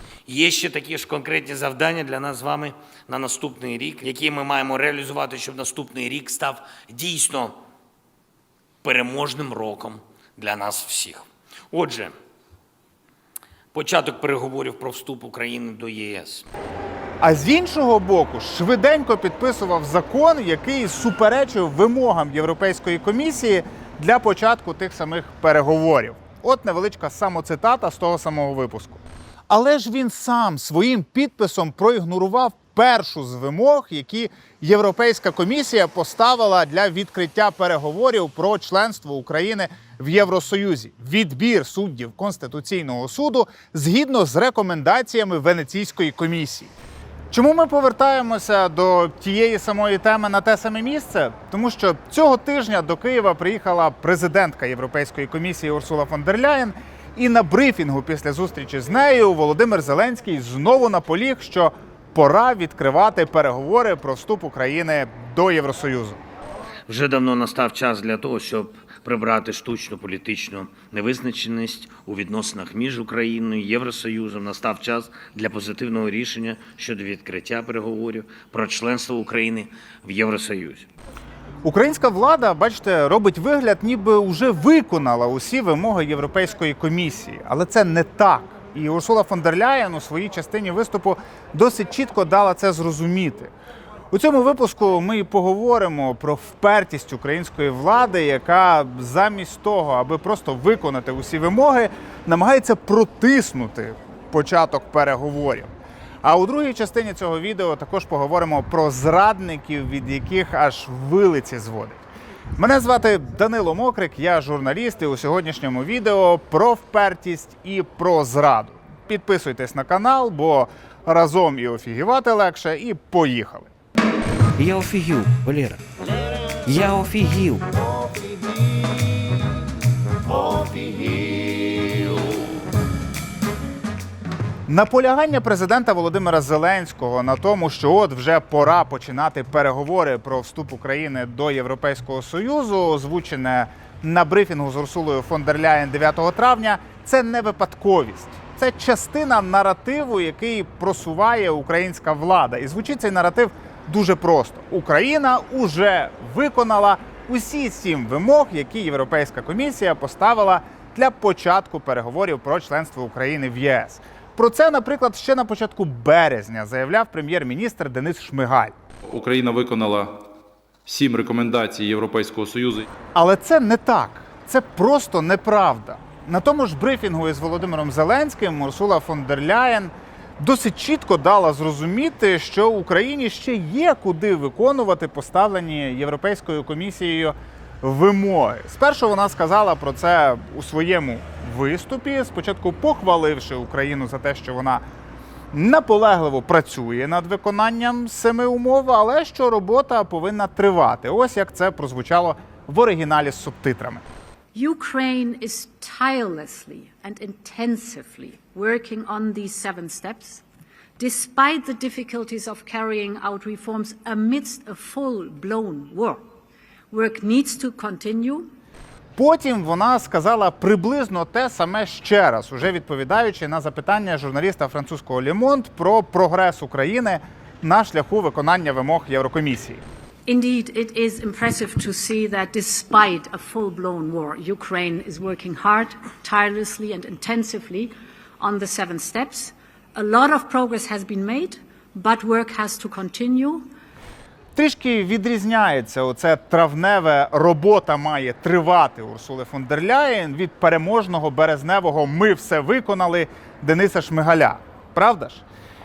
Є ще такі ж конкретні завдання для нас з вами на наступний рік, які ми маємо реалізувати, щоб наступний рік став дійсно переможним роком для нас всіх. Отже, початок переговорів про вступ України до ЄС. А з іншого боку, швиденько підписував закон, який суперечив вимогам Європейської комісії для початку тих самих переговорів. От невеличка самоцитата з того самого випуску. Але ж він сам своїм підписом проігнорував першу з вимог, які Європейська комісія поставила для відкриття переговорів про членство України в Євросоюзі. Відбір суддів Конституційного суду згідно з рекомендаціями Венеційської комісії. Чому ми повертаємося до тієї самої теми на те саме місце? Тому що цього тижня до Києва приїхала президентка Європейської комісії Урсула фон дер Ляєн, і на брифінгу після зустрічі з нею Володимир Зеленський знову наполіг, що пора відкривати переговори про вступ України до Євросоюзу. Вже давно настав час для того, щоб прибрати штучну політичну невизначеність у відносинах між Україною і Євросоюзом. Настав час для позитивного рішення щодо відкриття переговорів про членство України в Євросоюзі. Українська влада, бачите, робить вигляд, ніби вже виконала усі вимоги Європейської комісії, але це не так. І Урсула фон дер Ляєн у своїй частині виступу досить чітко дала це зрозуміти. У цьому випуску ми і поговоримо про впертість української влади, яка замість того, аби просто виконати усі вимоги, намагається протиснути початок переговорів. А у другій частині цього відео також поговоримо про зрадників, від яких аж вилиці зводить. Мене звати Данило Мокрик, я журналіст і у сьогоднішньому відео про впертість і про зраду. Підписуйтесь на канал, бо разом і офігівати легше, і поїхали. Я офігів, Валера. Я офігів. Наполягання президента Володимира Зеленського на тому, що от вже пора починати переговори про вступ України до Європейського Союзу, озвучене на брифінгу з Урсулою фон дер Ляєн 9 травня, це не випадковість. Це частина наративу, який просуває українська влада. І звучить цей наратив дуже просто: Україна уже виконала усі сім вимог, які Європейська комісія поставила для початку переговорів про членство України в ЄС. Про це, наприклад, ще на початку березня заявляв прем'єр-міністр Денис Шмигаль. Україна виконала сім рекомендацій Європейського Союзу. Але це не так. Це просто неправда. На тому ж брифінгу із Володимиром Зеленським Урсула фон дер Ляєн досить чітко дала зрозуміти, що Україні ще є куди виконувати поставлені Європейською комісією вимоги. Спершу вона сказала про це у своєму виступі, спочатку похваливши Україну за те, що вона наполегливо працює над виконанням семи умов, але що робота повинна тривати. Ось як це прозвучало в оригіналі з субтитрами. Ukraine is tirelessly and intensively working on these seven steps, despite the difficulties of carrying out reforms amidst a full blown war. Work needs to continue. Потім вона сказала приблизно те саме ще раз, уже відповідаючи на запитання журналіста французького Лемонт про прогрес України на шляху виконання вимог Єврокомісії. Indeed, it is impressive to see that despite a full blown war, Ukraine is working hard, tirelessly, and intensively on the seven steps. A lot of progress has been made, but work has to continue. Трішки відрізняється оце травневе робота має тривати Урсули фон дер Ляєн від переможного березневого Ми все виконали Дениса Шмигаля. Правда ж?